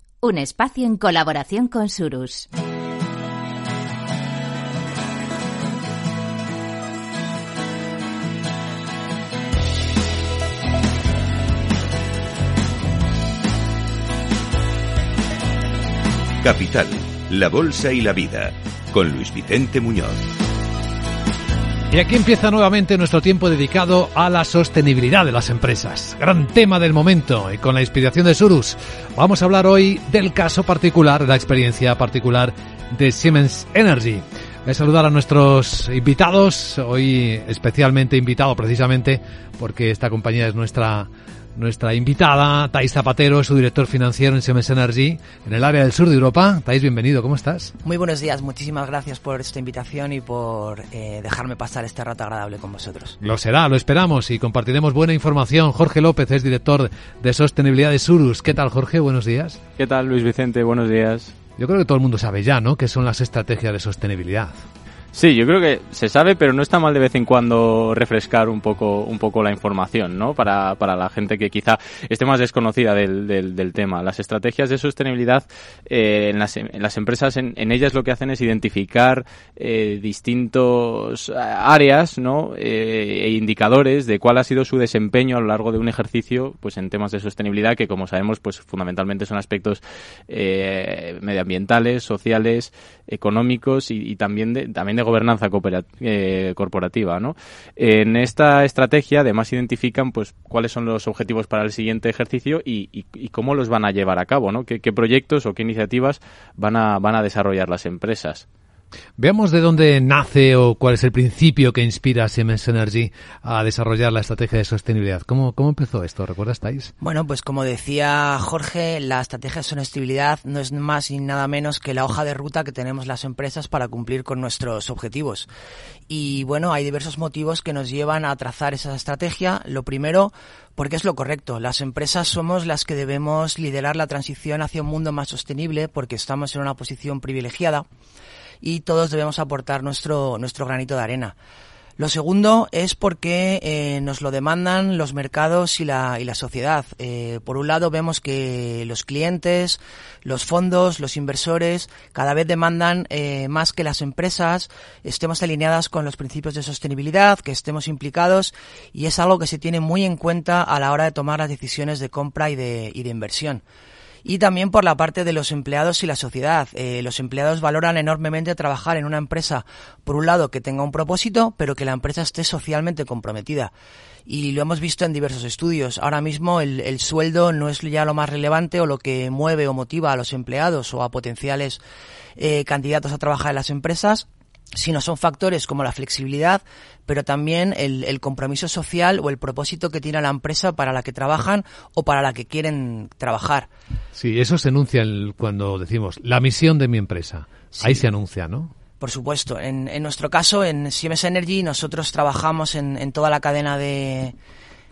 Un espacio en colaboración con Surus. Capital, la Bolsa y la Vida, con Luis Vicente Muñoz. Y aquí empieza nuevamente nuestro tiempo dedicado a la sostenibilidad de las empresas. Gran tema del momento y con la inspiración de Surus vamos a hablar hoy del caso particular, la experiencia particular de Siemens Energy. Voy a saludar a nuestros invitados, hoy especialmente invitado precisamente porque esta compañía es nuestra nuestra invitada, Thais Zapatero, es su director financiero en Siemens Energy, en el área del sur de Europa. Thais, bienvenido, ¿cómo estás? Muy buenos días, muchísimas gracias por esta invitación y por eh, dejarme pasar este rato agradable con vosotros. Lo será, lo esperamos y compartiremos buena información. Jorge López es director de sostenibilidad de Surus. ¿Qué tal, Jorge? Buenos días. ¿Qué tal, Luis Vicente? Buenos días. Yo creo que todo el mundo sabe ya, ¿no?, qué son las estrategias de sostenibilidad. Sí, yo creo que se sabe, pero no está mal de vez en cuando refrescar un poco, un poco la información, ¿no? Para, para la gente que quizá esté más desconocida del, del, del tema. Las estrategias de sostenibilidad eh, en, las, en las empresas, en, en, ellas lo que hacen es identificar eh, distintos áreas, ¿no? Eh, e indicadores de cuál ha sido su desempeño a lo largo de un ejercicio, pues en temas de sostenibilidad, que como sabemos, pues fundamentalmente son aspectos eh, medioambientales, sociales, económicos y, y también de, también de gobernanza eh, corporativa. ¿no? En esta estrategia además identifican pues cuáles son los objetivos para el siguiente ejercicio y, cómo los van a llevar a cabo, ¿no? ¿Qué, qué proyectos o qué iniciativas van a, van a desarrollar las empresas. Veamos de dónde nace o cuál es el principio que inspira Siemens Energy a desarrollar la estrategia de sostenibilidad. ¿Cómo, cómo empezó esto? ¿Recuerdas, Thais? Bueno, pues como decía Jorge, la estrategia de sostenibilidad no es más ni nada menos que la hoja de ruta que tenemos las empresas para cumplir con nuestros objetivos. Y bueno, hay diversos motivos que nos llevan a trazar esa estrategia. Lo primero, porque es lo correcto. Las empresas somos las que debemos liderar la transición hacia un mundo más sostenible porque estamos en una posición privilegiada y todos debemos aportar nuestro, nuestro granito de arena. Lo segundo es porque eh, nos lo demandan los mercados y la, y la sociedad. Eh, por un lado vemos que los clientes, los fondos, los inversores cada vez demandan eh, más que las empresas estemos alineadas con los principios de sostenibilidad, que estemos implicados y es algo que se tiene muy en cuenta a la hora de tomar las decisiones de compra y de, y de inversión y también por la parte de los empleados y la sociedad. Eh, los empleados valoran enormemente trabajar en una empresa, por un lado, que tenga un propósito, pero que la empresa esté socialmente comprometida. Y lo hemos visto en diversos estudios. Ahora mismo el, el sueldo no es ya lo más relevante o lo que mueve o motiva a los empleados o a potenciales eh, candidatos a trabajar en las empresas sino son factores como la flexibilidad, pero también el, el, compromiso social o el propósito que tiene la empresa para la que trabajan o para la que quieren trabajar. Sí, eso se enuncia el, cuando decimos la misión de mi empresa. Sí. Ahí se anuncia, ¿no? Por supuesto. En, en, nuestro caso, en Siemens Energy, nosotros trabajamos en, en toda la cadena de,